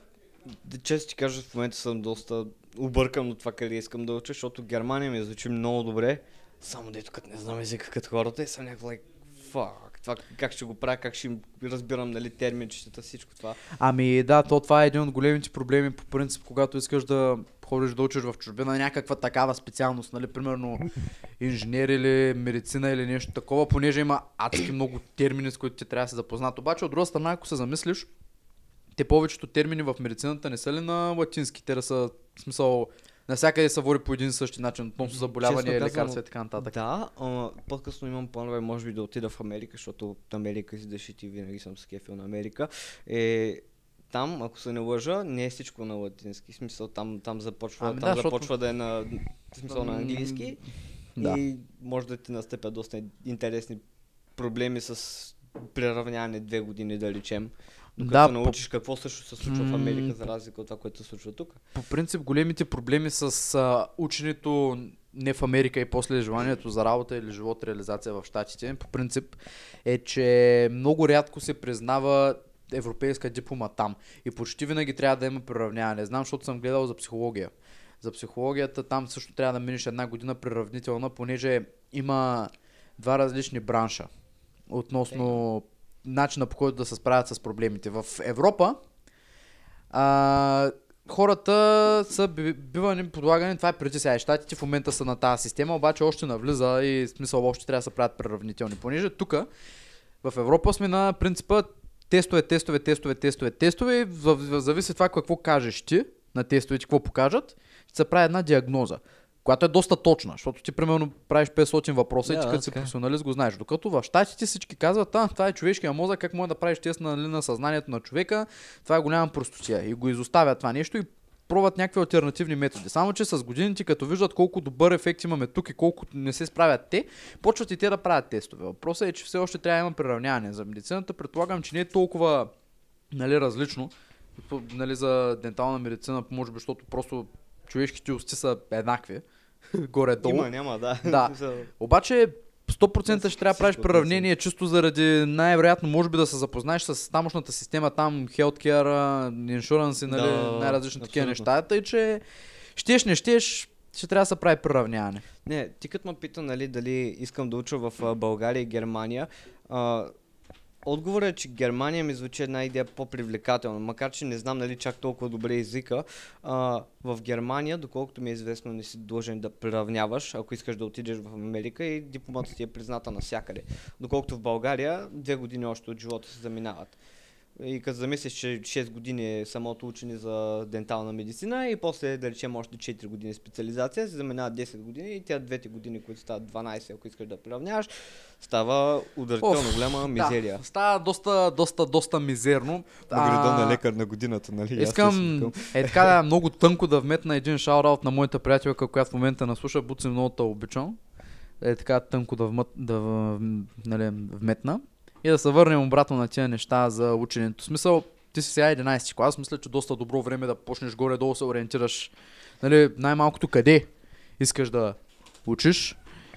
Да, често ти кажа, в момента съм доста объркан от това къде искам да уча, защото Германия ми звучи много добре. Само дето като не знам езика като хората и съм някакво like, fuck, това как ще го правя, как ще им разбирам нали, терминчетата, всичко това. Ами да, то това е един от големите проблеми по принцип, когато искаш да ходиш да учиш в чужбина някаква такава специалност, нали, примерно инженер или медицина или нещо такова, понеже има адски много термини, с които ти трябва да се запознат. Обаче от друга страна, ако се замислиш, те повечето термини в медицината не са ли на латински, те да са в смисъл навсякъде се говори по един и същи начин, относно заболявания, Честно лекарства казано, и така нататък. Да, ама по-късно имам планове, може би да отида в Америка, защото от Америка си дъщи ти винаги съм скефил на Америка. Е, там, ако се не лъжа, не е всичко на латински. В Смисъл, там, там започва, Ами там да, да, защото- започва да е на, в смисъл, на М, английски. да. И може да ти настъпят доста интересни проблеми с приравняване две години, да речем. Да, Да, да по- научиш какво също се случва в М, Америка, за разлика от това, което се случва тук. По принцип, големите проблеми с а, ученето не в Америка и после желанието за работа или живот реализация в Штатите, по принцип е, че много рядко се признава европейска диплома там. И почти винаги трябва да има приравняване. Знам, защото съм гледал за психология. За психологията там също трябва да минеш една година приравнителна, понеже има два различни бранша относно начина по който да се справят с проблемите. В Европа а, хората са би- бивани подлагани, това е преди сега. Щатите в момента са на тази система, обаче още навлиза и в смисъл още трябва да се правят преравнителни. Понеже тук в Европа сме на принципа тестове, тестове, тестове, тестове, тестове и в, в, зависи това какво кажеш ти на тестовете, какво покажат, ще се прави една диагноза, която е доста точна, защото ти примерно правиш 500 въпроса и Да, ти да, като си така е. професионалист го знаеш. Докато в щатите всички казват, а, това е човешкия мозък, как може да правиш тест на, нали, на съзнанието на човека, това е голяма простотия. И го изоставят това нещо и пробват някакви альтернативни методи. Само, че с годините, като виждат колко добър ефект имаме тук и колко не се справят те, почват и те да правят тестове. Въпросът е, че все още трябва да има приравняване. За медицината предполагам, че не е толкова нали, различно. По- Нали, за дентална медицина, може би, защото просто човешките усти са еднакви. Горе-долу. Има, няма, да. Да. Смисъл, Обаче 100% ще трябва да Всичко е правиш относно. приравнение чисто заради най-вероятно може би да се запознаеш с тамошната система, там healthcare, insurance и нали, Да, най-различни такива абсолютно. неща, тъй че щеш, не щеш, ще трябва да се прави приравняване. Не, ти като ме пита, нали, дали искам да уча в а, България и Германия, а, отговорът е, че Германия ми звучи една идея по-привлекателна, макар че не знам, нали, чак толкова добре езика. А, в Германия, доколкото ми е известно, не си длъжен да приравняваш, ако искаш да отидеш в Америка и дипломата ти е призната навсякъде. Доколкото в България, две години още от живота се заминават. И като замислиш, че 6 години е самото учене за дентална медицина и после, да речем, още 4 години специализация, се заминават 10 години и тя двете години, които стават 12, ако искаш да приравняваш, става удъртелно Оф, голяма мизерия. Да, става доста, доста, доста мизерно. А, на годината, нали? Искам е така да, много тънко да вметна един шаут на моята приятелка, която в момента наслуша, Буци много те обичам. Е така тънко да, вмът, да в- нали, вметна. И да се върнем обратно на тия неща за ученето. В смисъл, ти си сега 11 клас, мисля, че доста добро време е да почнеш горе-долу се ориентираш. Нали, най-малкото къде искаш да учиш.